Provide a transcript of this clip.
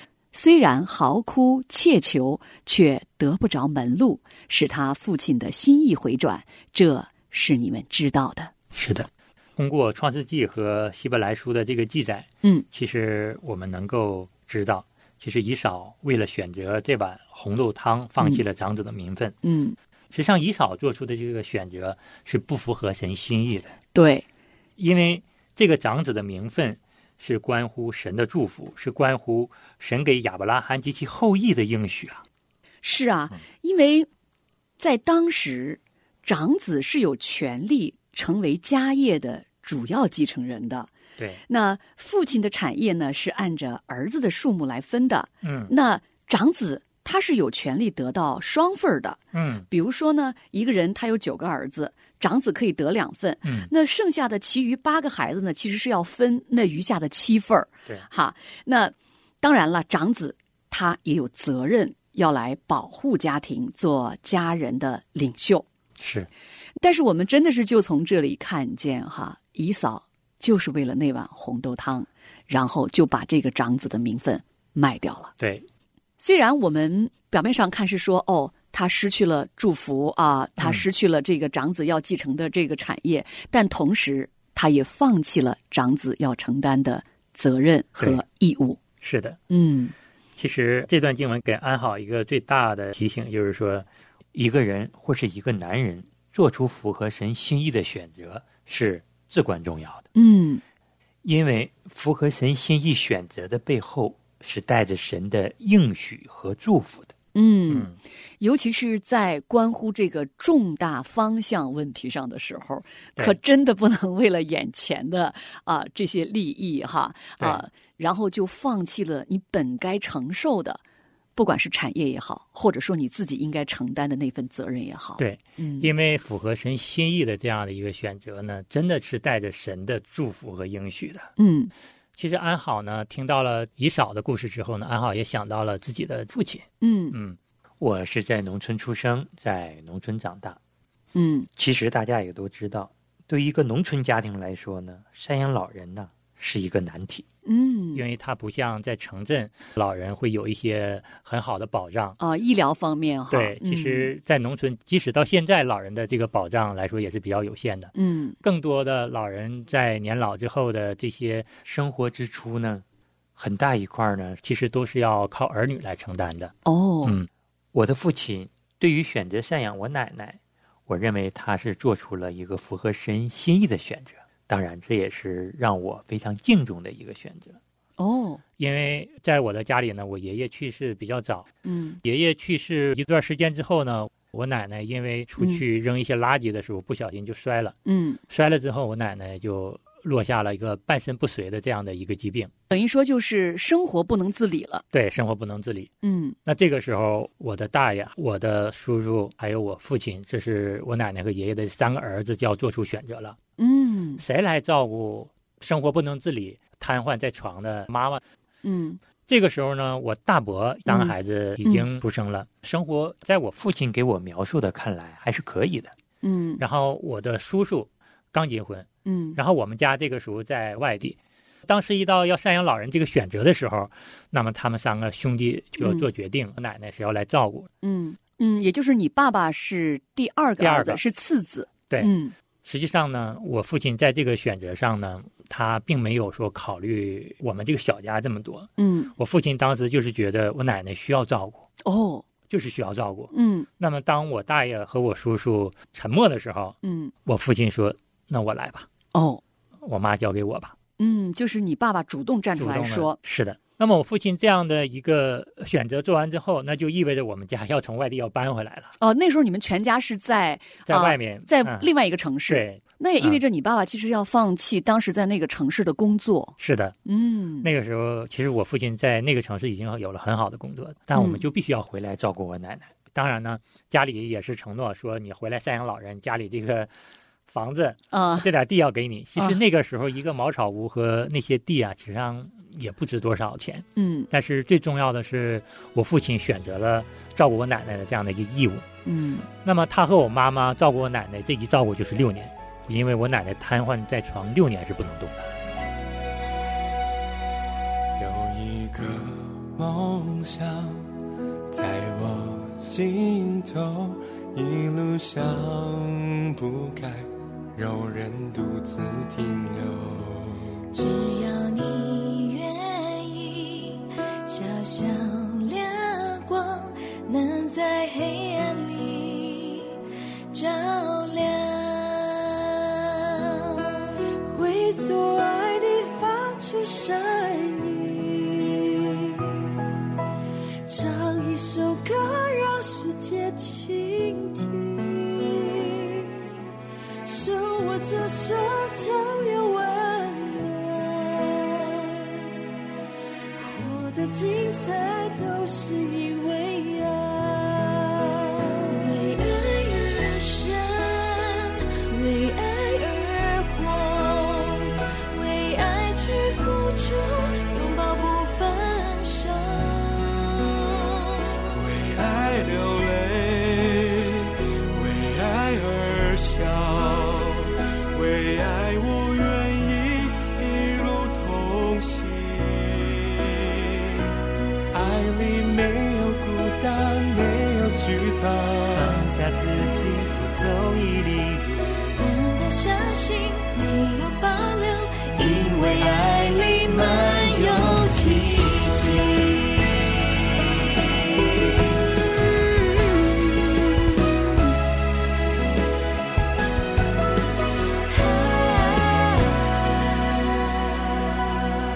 虽然嚎哭切求，却得不着门路，使他父亲的心意回转。这是你们知道的。是的，通过《创世纪》和希伯来书的这个记载，嗯，其实我们能够知道，其实以扫为了选择这碗红豆汤，放弃了长子的名分，嗯实际上，以扫做出的这个选择是不符合神心意的，对，因为这个长子的名分是关乎神的祝福，是关乎神给亚伯拉罕及其后裔的应许啊。是啊，因为在当时，长子是有权利成为家业的主要继承人的。对，那父亲的产业呢，是按着儿子的数目来分的。嗯那长子他是有权利得到双份儿的。嗯比如说呢，一个人他有九个儿子，长子可以得两份，嗯，那剩下的其余八个孩子呢，其实是要分那余下的七份儿。对哈，那当然了，长子他也有责任要来保护家庭，做家人的领袖。是但是我们真的是就从这里看见哈，姨嫂就是为了那碗红豆汤，然后就把这个长子的名分卖掉了。对，虽然我们表面上看是说，哦，他失去了祝福啊，他失去了这个长子要继承的这个产业，但同时他也放弃了长子要承担的责任和义务。是的。嗯，其实这段经文给安好一个最大的提醒，就是说，一个人或是一个男人做出符合神心意的选择是至关重要的，嗯，因为符合神心意选择的背后是带着神的应许和祝福的。嗯，尤其是在关乎这个重大方向问题上的时候，对可真的不能为了眼前的啊这些利益哈啊，然后就放弃了你本该承受的，不管是产业也好，或者说你自己应该承担的那份责任也好。，对，嗯，因为符合神心意的这样的一个选择呢，真的是带着神的祝福和应许的。嗯，其实安好呢，听到了以扫的故事之后呢，安好也想到了自己的父亲。嗯，嗯，我是在农村出生，在农村长大。嗯，其实大家也都知道，对于一个农村家庭来说呢，赡养老人呢是一个难题，因嗯，为它不像在城镇，老人会有一些很好的保障。啊，医疗方面哈，对，其实，在农村，即使到现在，老人的这个保障来说也是比较有限的。嗯，更多的老人在年老之后的这些生活支出呢，很大一块儿呢，其实都是要靠儿女来承担的。嗯，哦，嗯，我的父亲对于选择赡养我奶奶，我认为他是做出了一个符合神心意的选择。当然，这也是让我非常敬重的一个选择。哦，因为在我的家里呢，我爷爷去世比较早，嗯，爷爷去世一段时间之后呢，我奶奶因为出去扔一些垃圾的时候不小心就摔了，嗯。摔了之后，我奶奶就落下了一个半身不遂的这样的一个疾病，等于说就是生活不能自理了，对生活不能自理。嗯那这个时候，我的大爷、我的叔叔还有我父亲，这是我奶奶和爷爷的三个儿子，就要做出选择了，嗯谁来照顾生活不能自理、瘫痪在床的妈妈？嗯这个时候呢，我大伯当孩子已经出生了，生活在我父亲给我描述的看来还是可以的。嗯然后我的叔叔刚结婚，嗯，然后我们家这个时候在外地。当时一到要赡养老人这个选择的时候，那么他们三个兄弟就要做决定，我奶奶是要来照顾。嗯嗯，也就是你爸爸是第二第个二儿子，个是次子。对嗯实际上呢，我父亲在这个选择上呢，他并没有说考虑我们这个小家这么多。嗯，我父亲当时就是觉得我奶奶需要照顾，哦，就是需要照顾。嗯那么当我大爷和我叔叔沉默的时候，嗯，我父亲说：“那我来吧，哦，我妈交给我吧。嗯，就是你爸爸主动”站主出动来地说，是的。那么我父亲这样的一个选择做完之后，那就意味着我们家要从外地要搬回来了，哦、那时候你们全家是在在啊外面，在嗯另外一个城市，对，嗯那也意味着你爸爸其实要放弃当时在那个城市的工作。是的。嗯，那个时候，其实我父亲在那个城市已经有了很好的工作，但我们嗯就必须要回来照顾我奶奶。当然呢，家里也是承诺说，你回来赡养老人，家里这个房子啊、这点地要给你。其实啊那个时候，一个茅草屋和那些地啊，实际上也不值多少钱。嗯但是最重要的是，我父亲选择了照顾我奶奶的这样的一个义务。嗯那么他和我妈妈照顾我奶奶，这一照顾就是六年，因为我奶奶瘫痪在床六年是不能动的。有一个梦想，在我心头一路向不改，柔韧独自停留。只要你愿意，小小亮光能在黑暗里精彩都是因为为爱，爱而生，为爱而活，为爱去付出，拥抱不放手。为爱流泪，为爱而笑，为爱我愿意一路同行。爱里没有孤单，没有惧怕，放下自己，多走一里路。难得相信没有保留，因为爱里漫有奇迹。